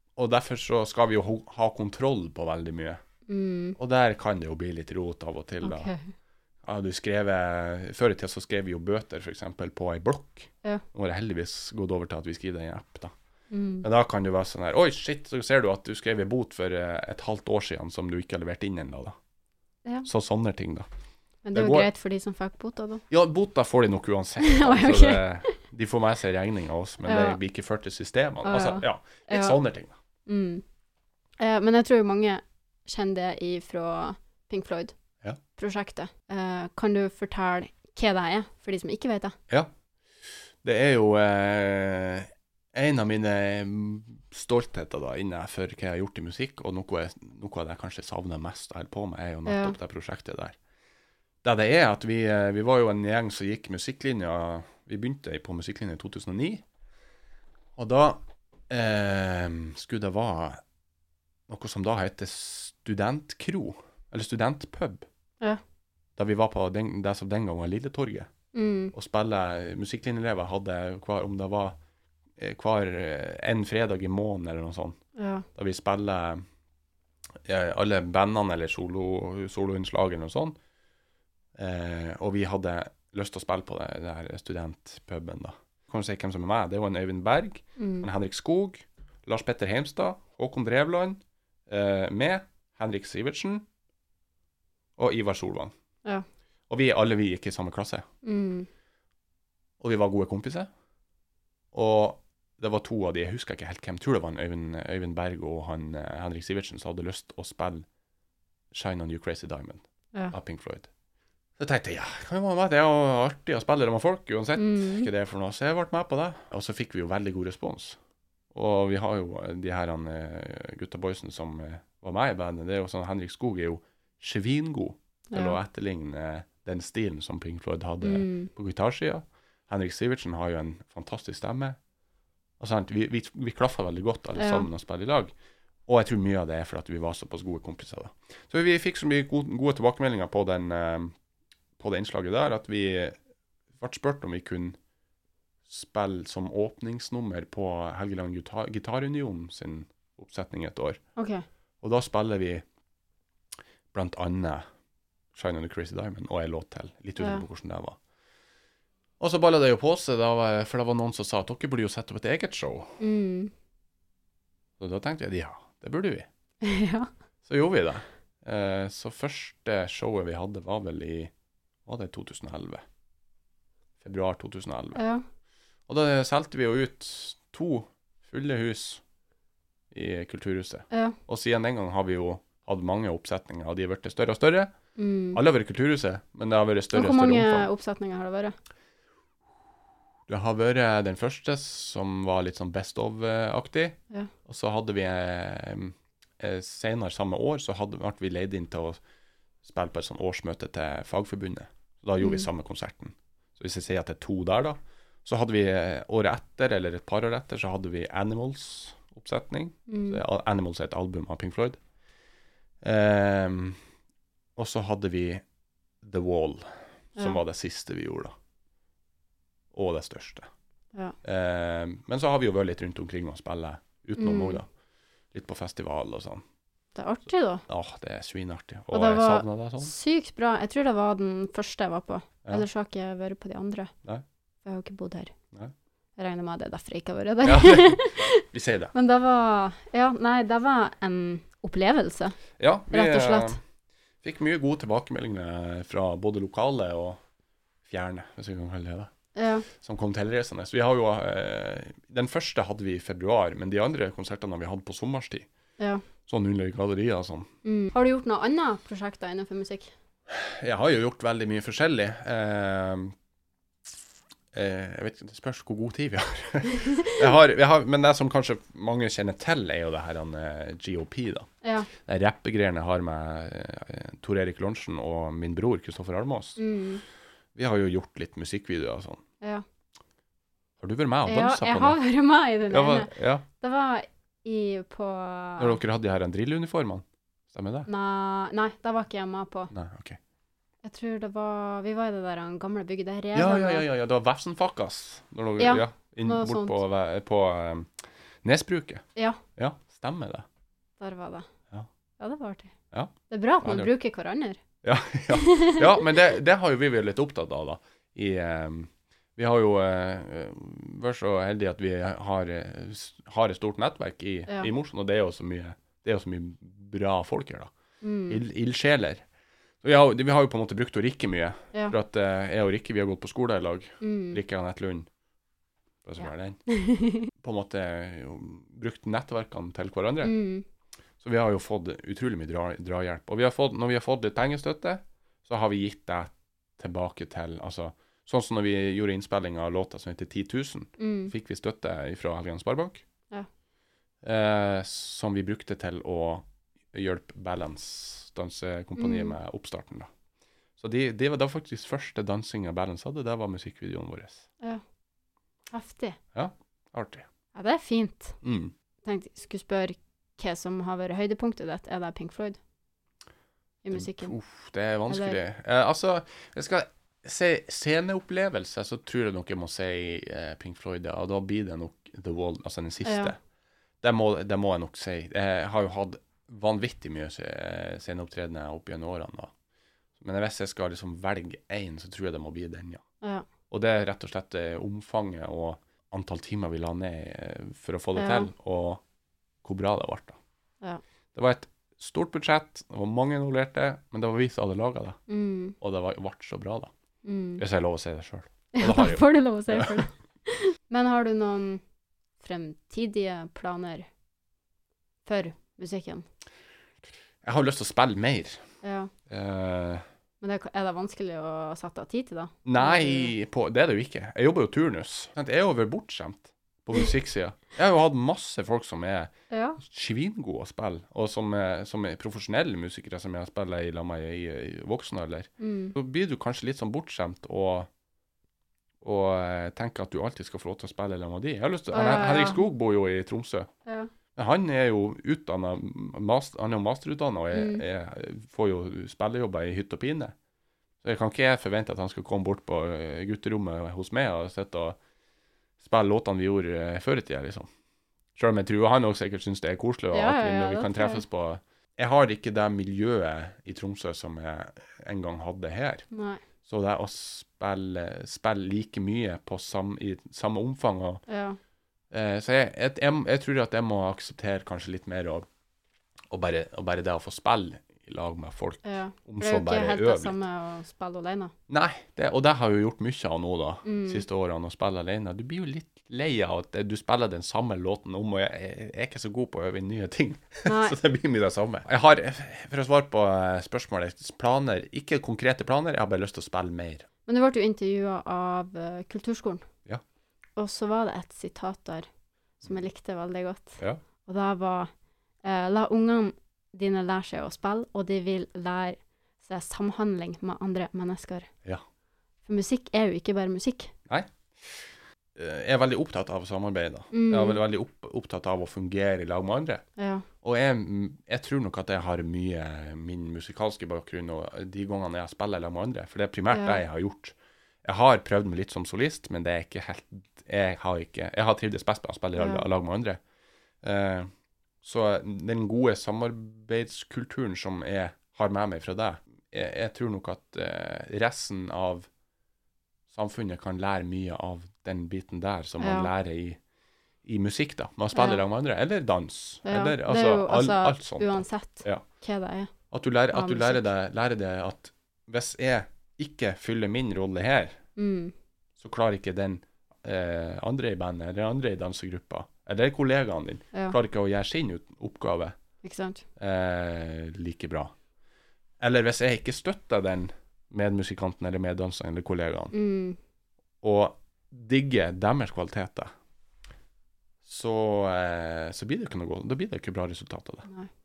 Og derfor så skal vi jo ho- ha kontroll på veldig mye. Mm. Og der kan det jo bli litt rot av og til, da. OK. Jeg hadde jo skrevet, eh, Før i tida så skrev vi jo bøter f.eks. på ei blokk. Ja. Nå har det heldigvis gått over til at vi skriver det i en app. da. Mm. Men da kan det være sånn her Oi, shit, så ser du at du skrev en bot for eh, et halvt år siden som du ikke har levert inn ennå. da. Ja. Så sånne ting, da. Men det er Det jo går- greit for de som fikk bota, da. Ja, bota får de nok uansett. Da, Oi, så det, de får med seg regninga av oss, men Ja. det blir ikke ført til systemene. Ja, Altså, ja, litt Ja. sånne ting. da. Mm. Eh, men jeg tror jo mange kjenner det ifra Pink Ja. Floyd-prosjektet. Eh, kan du fortelle hva det er, for de som ikke vet det? Det er jo eh, en av mine mm, stoltheter da, innenfor hva jeg har gjort i musikk, og noe, jeg, noe av det jeg kanskje savner mest å holde på med, er jo nettopp det prosjektet der. Det det er at vi, eh, vi var jo en gjeng som gikk musikklinja, vi begynte på musikklinja i 2009, og da eh, skulle det være noe som da heter studentkro, eller studentpub, Ja. da vi var på den, det som den gangen var Lilletorget Mm. å spille musikklinjeelever hadde hver, om det var eh, hver eh, en fredag i måneden eller noe sånt, Ja. da vi spiller eh, alle bandene eller solo- soloinnslag eller noe sånt. Eh, og vi hadde lyst til å spille på det, det her studentpuben, da. Kan du si hvem som er med? Det er jo en Øyvind Berg, en Mm. Henrik Skog, Lars Petter Heimstad, Håkon Drevland, eh, med Henrik Sivertsen og Ivar Solvang. Ja. Og vi alle vi gikk i samme klasse. Mm. Og vi var gode kompiser. Og det var to av de, jeg husker ikke helt hvem, tror det var en Øyvind, Øyvind Berg og han, eh, Henrik Sivertsen som hadde lyst å spille Shine On You Crazy Diamond Ja. av Pink Floyd. Så tenkte jeg ja, kan jo være med, det er jo artig å spille det med folk uansett Mm. hva det er for noe. Så jeg ble med på det. Og så fikk vi jo veldig god respons. Og vi har jo de her han, eh, gutta boysen som eh, var med i bandet. Det er jo sånn, Henrik Skog er jo svingod til å Ja. etterligne den stilen som Pink Floyd hadde Mm. på gitarsida. Henrik Sivertsen har jo en fantastisk stemme. Og sant, vi, vi, vi klaffa veldig godt alle Ja. sammen og spiller i lag. Og jeg tror mye av det er for at vi var såpass gode kompiser. da. Så vi fikk så mye gode, gode tilbakemeldinger på, den, eh, på det innslaget der at vi ble spurt om vi kunne spille som åpningsnummer på Helgeland Gitar Gitarunion sin oppsetning et år. OK. Og da spiller vi blant annet Shine on the Crazy Diamond og en låt til. Litt Ja. usikker på hvordan det var. Og så balla det jo på seg, da, var- for det var noen som sa at dere burde jo sette opp et eget show. Mm. Så da tenkte jeg ja, det burde vi. ja. Så gjorde vi det. Eh, så første showet vi hadde, var vel i var det 2011. Februar 2011. Ja. Og da solgte vi jo ut to fulle hus i Kulturhuset. Ja. Og siden den gang har vi jo hatt mange oppsetninger, og de har blitt større og større. Mm. Alle har vært i Kulturhuset, men det har vært Men større og hvor større mange omfang. oppsetninger har det vært? Det har vært den første, som var litt sånn best of-aktig. Ja. Og så hadde vi eh, eh, Senere samme år så hadde, ble vi leid inn til å spille på et sånn årsmøte til Fagforbundet. Da gjorde Mm. vi samme konserten. Så hvis jeg sier at det er to der, da, så hadde vi eh, året etter, eller et par år etter, så hadde vi Animals-oppsetning. Mm. Det er- Animals er et album av Pink Floyd. Ehm, og så hadde vi The Wall, som Ja. var det siste vi gjorde, da. Og det største. Ja. Ehm, men så har vi jo vært litt rundt omkring og spille utenom Mm. òg, da. Litt på festival og sånn. Det er artig, da. Åh, det er svinartig. Og, Og det jeg var- savner det sånn. Sykt bra. Jeg tror det var den første jeg var på. Ja. Ellers har ikke jeg vært på de andre. Nei. Jeg har jo ikke bodd her. Nei. Jeg regner med at det er derfor jeg ikke har vært Ja, der. det- vi sier det. Men det var Ja, nei, det var en opplevelse. Ja, vi Rett og slett. eh, fikk mye gode tilbakemeldinger fra både lokale og fjerne, hvis vi kan kalle det det. Ja. som kom tilreisende. Så vi har jo eh, Den første hadde vi i februar, men de andre konsertene har vi hatt på sommerstid. ja. Sånn under gallerier og sånn. Mm. Har du gjort noen andre prosjekter innenfor musikk? Jeg har jo gjort veldig mye forskjellig. Eh, eh, jeg vet ikke, Det spørs hvor god tid vi har. jeg har, jeg har men det som kanskje mange kjenner til, er jo det her eh, GOP, da. Ja. Det Rappegreiene jeg har med eh, Tor Erik Lorentzen og min bror Kristoffer Almås. Mm. Vi har jo gjort litt musikkvideoer og sånn. ja. Har du vært med og Ja, dansa jeg på har vært med i den Ja, ene. hva- ja, Det var i på når dere hadde de her drilluniformene. Stemmer Mm. det? Nei, nei, det var ikke jeg med på. Nei, ok. Jeg tror det var Vi var i det der han gamle bygget der. Reven, Ja, ja, ja, og- ja, ja. det var Vefsenfakkas. Når dere, Ja, ja, inn, noe bort sånt. på, ve- på eh, Nesbruket. Ja. Ja, stemmer det. Der var det. Ja. det var artig. Ja. Det er bra at man Veldig bruker hverandre. Ja, men det, det har jo vi vært litt opptatt av, da. I, eh, vi har jo eh, vært så heldige at vi har, eh, s- har et stort nettverk i, Ja. i Mosjøen, og det er jo så mye, det er jo så mye bra folk her, da. Mm. Ild- Ildsjeler. Så Vi har, jo- vi har jo på en måte brukt og Rikke mye. Ja. For at eh, jeg og Rikke vi har gått på skole i lag. Mm. Rikke Anette Lund. Bare så Ja. var det den. på en måte jo, brukt nettverkene til hverandre. Mm. Så vi har jo fått utrolig mye dra, drahjelp. Og vi har fått, når vi har fått litt pengestøtte, så har vi gitt det tilbake til altså, Sånn som når vi gjorde innspillinga av låta som heter 10 000, Mm. fikk vi støtte fra Helgeland Sparebank. Ja. Eh, som vi brukte til å hjelpe Balance dansekompaniet Mm. med oppstarten. Da. Så det de var da faktisk første dansinga Balance hadde, det var musikkvideoen vår. Heftig. Artig. Ja, det er fint. Mm. Tenkte jeg skulle spørre hva som har vært høydepunktet ditt. Er det Pink Floyd? I musikken? Uff, det er vanskelig. Eh, altså, jeg skal se sceneopplevelse, så tror jeg nok jeg må si eh, Pink Floyd, ja, og da blir det nok The Wall, altså den siste. Ja. Det, må, det må jeg nok si. Jeg har jo hatt vanvittig mye se- eh, sceneopptredener opp gjennom årene, da. Men hvis jeg skal liksom velge én, så tror jeg det må bli den, ja. Ja. Og det er rett og slett eh, omfanget og antall timer vi la ned eh, for å få det Ja. til, og hvor bra det ble. da. Ja. Det var et stort budsjett, det var mange involverte, men det var vi som hadde laga det, Mm. og det var- ble så bra, da. Mm. Hvis jeg har lov å si det sjøl. Ja, det har da jeg jo. får du lov å si for det. Men har du noen fremtidige planer for musikken? Jeg har lyst til å spille mer. Ja. Eh, Men det, er det vanskelig å sette av tid til, da? nei, på, det er det jo ikke. Jeg jobber jo turnus. Sant, Jeg er jo vært bortskjemt på musikksida. Jeg har jo hatt masse folk som er Ja. svingode å spille, og som er, som er profesjonelle musikere som jeg spiller i lag med i, i voksen alder. Mm. så blir du kanskje litt sånn bortskjemt og, og eh, tenker at du alltid skal få lov til å spille sammen med de. Jeg har lyst til, Å, ja, ja, ja. Henrik Skog bor jo i Tromsø. ja. Men han er jo utdanna, han er jo masterutdanna og jeg, Mm. jeg får jo spillejobber i hytt og pine. Så jeg kan ikke forvente at han skal komme bort på eh, gutterommet hos meg og sitte og spille låtene vi gjorde eh, før i tida, liksom. Sjøl om jeg tror han òg sikkert syns det er koselig, og Ja, at vi, ja, ja, når vi det kan tror jeg. treffes på Jeg har ikke det miljøet i Tromsø som jeg en gang hadde her. Nei. Så det å spille, spille like mye på sam, i samme omfang og, Ja. eh, Så jeg, jeg, jeg, jeg tror at jeg må akseptere kanskje litt mer å, å, bare, å bare det å få spille i lag med folk, Ja. om For det er så jo ikke bare helt det øve litt. samme å spille alene. Nei, det, og det har jeg jo gjort mye av nå, da, Mm. siste årene, å spille alene. Du blir jo litt lei av at du spiller den samme låten om, og jeg, jeg er ikke så god på å øve inn nye ting. Nei. Så det blir mye det samme. Jeg har, for å svare på eh, spørsmålet, planer, ikke konkrete planer, jeg har bare lyst til å spille mer. Men du ble jo intervjua av eh, Kulturskolen. Ja. Og så var det et sitat der som jeg likte veldig godt. Ja. Og det var eh, La ungene dine lære seg å spille, og de vil lære seg samhandling med andre mennesker. Ja. For musikk er jo ikke bare musikk. Eh, Jeg er veldig opptatt av å samarbeide. Mm. Jeg er veldig- veldig opp, opptatt av å fungere i lag med andre. Ja. Og jeg, jeg tror nok at jeg har mye min musikalske bakgrunn og de gangene jeg spiller sammen med andre, for det er primært Ja. det jeg har gjort. Jeg har prøvd meg litt som solist, men det er ikke helt Jeg har, ikke, jeg har trivdes best med å spille i Ja. lag med andre. Eh, så den gode samarbeidskulturen som jeg har med meg fra deg, jeg, jeg tror nok at eh, resten av samfunnet kan lære mye av den biten der som man lærer i, i musikk, da. Man spiller Ja. i lag med andre, eller dans. ja. Eller, det altså, er jo all, altså alt sånt. uansett Ja. hva det er. At du, lærer, av at du lærer, deg, lærer deg at hvis jeg ikke fyller min rolle her, Mm. så klarer ikke den eh, andre i bandet, eller andre i dansegruppa, eller kollegaen din, Ja, klarer ikke å gjøre sin ut- oppgave ikke sant. eh, like bra. Eller hvis jeg ikke støtter den medmusikanten eller meddanseren eller kollegaen, Mm. og digger deres kvaliteter, så, eh, så blir det ikke noe godt. Da blir det ikke bra resultat av det. Nei.